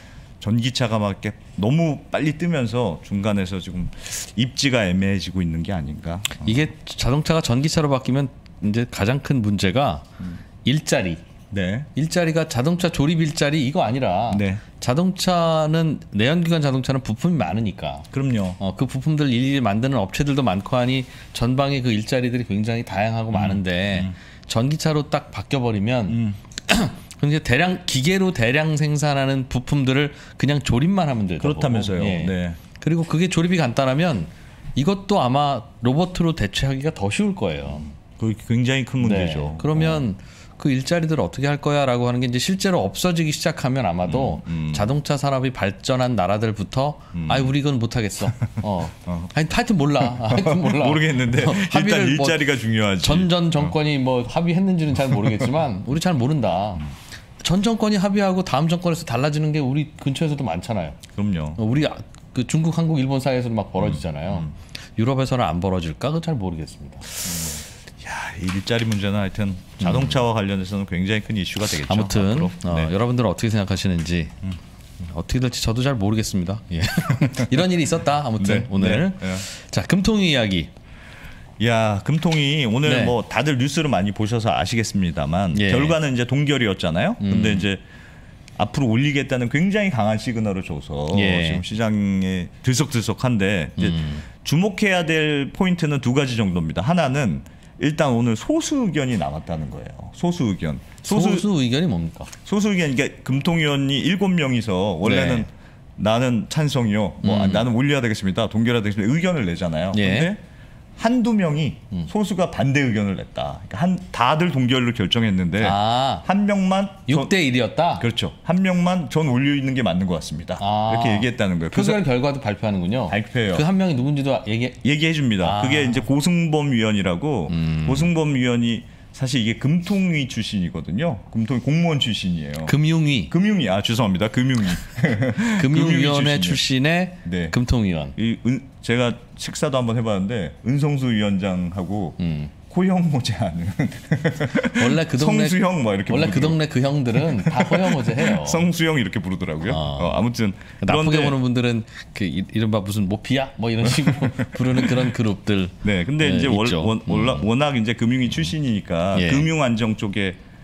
전기차가 막 이렇게 너무 빨리 뜨면서 중간에서 지금 입지가 애매해지고 있는 게 아닌가. 이게 자동차가 전기차로 바뀌면 이제 가장 큰 문제가 음. 일자리. 네. 일자리가 자동차 조립 일자리 이거 아니라 네. 자동차는 내연기관 자동차는 부품이 많으니까 그럼요. 어, 그 부품들 일일이 만드는 업체들도 많고 하니 전방에 그 일자리들이 굉장히 다양하고 많은데 전기차로 딱 바뀌어 버리면 음. 근데 대량 기계로 대량 생산하는 부품들을 그냥 조립만 하면 되더라고. 그렇다면서요. 예. 네. 그리고 그게 조립이 간단하면 이것도 아마 로봇으로 대체하기가 더 쉬울 거예요. 그 굉장히 큰 문제죠. 네. 그러면 그 일자리들을 어떻게 할 거야라고 하는 게 이제 실제로 없어지기 시작하면 아마도 음, 자동차 산업이 발전한 나라들부터 아이 우리 이건 못 하겠어. 어. 어. 아니 하여튼 몰라. 하여튼 몰라. 모르겠는데 어, 일단 뭐 일자리가 중요하지. 전전 정권이 뭐 합의했는지는 잘 모르겠지만 우리 잘 모른다. 전 정권이 합의하고 다음 정권에서 달라지는 게 우리 근처에서도 많잖아요. 그럼요. 어, 우리 아- 그 중국, 한국, 일본 사이에서도 막 벌어지잖아요. 유럽에서는 안 벌어질까? 그건 잘 모르겠습니다. 야, 일자리 문제는 하여튼 자동차와 관련해서는 굉장히 큰 이슈가 되겠죠. 아무튼. 어, 네. 음. 여러분들은 어떻게 생각하시는지 어떻게 될지 저도 잘 모르겠습니다. 예. 이런 일이 있었다. 아무튼 네, 오늘 네, 네. 자 금통위 이야기. 야 금통이 오늘 네. 뭐 다들 뉴스를 많이 보셔서 아시겠습니다만 예. 결과는 이제 동결이었잖아요. 음. 근데 이제 앞으로 올리겠다는 굉장히 강한 시그널을 줘서 예. 지금 시장에 들썩들썩한데 음. 주목해야 될 포인트는 두 가지 정도입니다. 하나는 일단 오늘 소수 의견이 나왔다는 거예요. 소수 의견. 소수, 소수 의견이 뭡니까? 소수 의견 그러니까 금통위원이 일곱 명이서 원래는 네. 나는 찬성이요. 뭐 음. 아, 나는 올려야 되겠습니다. 동결해야 되겠습니다. 의견을 내잖아요. 예. 음. 근데 한두 명이 소수가 반대 의견을 냈다. 그러니까 한 다들 동결로 결정했는데 아 한 명만 6대 1이었다. 그렇죠. 한 명만 전 올려 있는 게 맞는 것 같습니다. 아. 이렇게 얘기했다는 거예요. 표결 결과도 발표하는군요. 발표해요. 그 한 명이 누군지도 얘기. 얘기해 줍니다. 아. 그게 이제 고승범 위원이라고 음. 고승범 위원이 사실 이게 금통위 출신이거든요. 금통위 공무원 출신이에요. 금융위, 금융위 아 죄송합니다. 금융위. 금융위원회. 출신의 네. 금통위원. 이 은, 제가 식사도 한번 해봤는데 은성수 위원장하고 음. 호영 모제하는 원래 그 동네 성수형 뭐 이렇게 원래 그 부르더라고요. 동네 그 형들은 다 허영호제 해요. 성수형 이렇게 부르더라고요. 아. 어, 아무튼 나쁘게 그런데- 보는 분들은 그 이- 이른바 무슨 모피야 뭐 이런 식으로 부르는 그런 그룹들. 네, 근데 네, 이제 월. 원, 워낙, 워낙 이제 금융위 출신이니까 예. 금융 안정 쪽에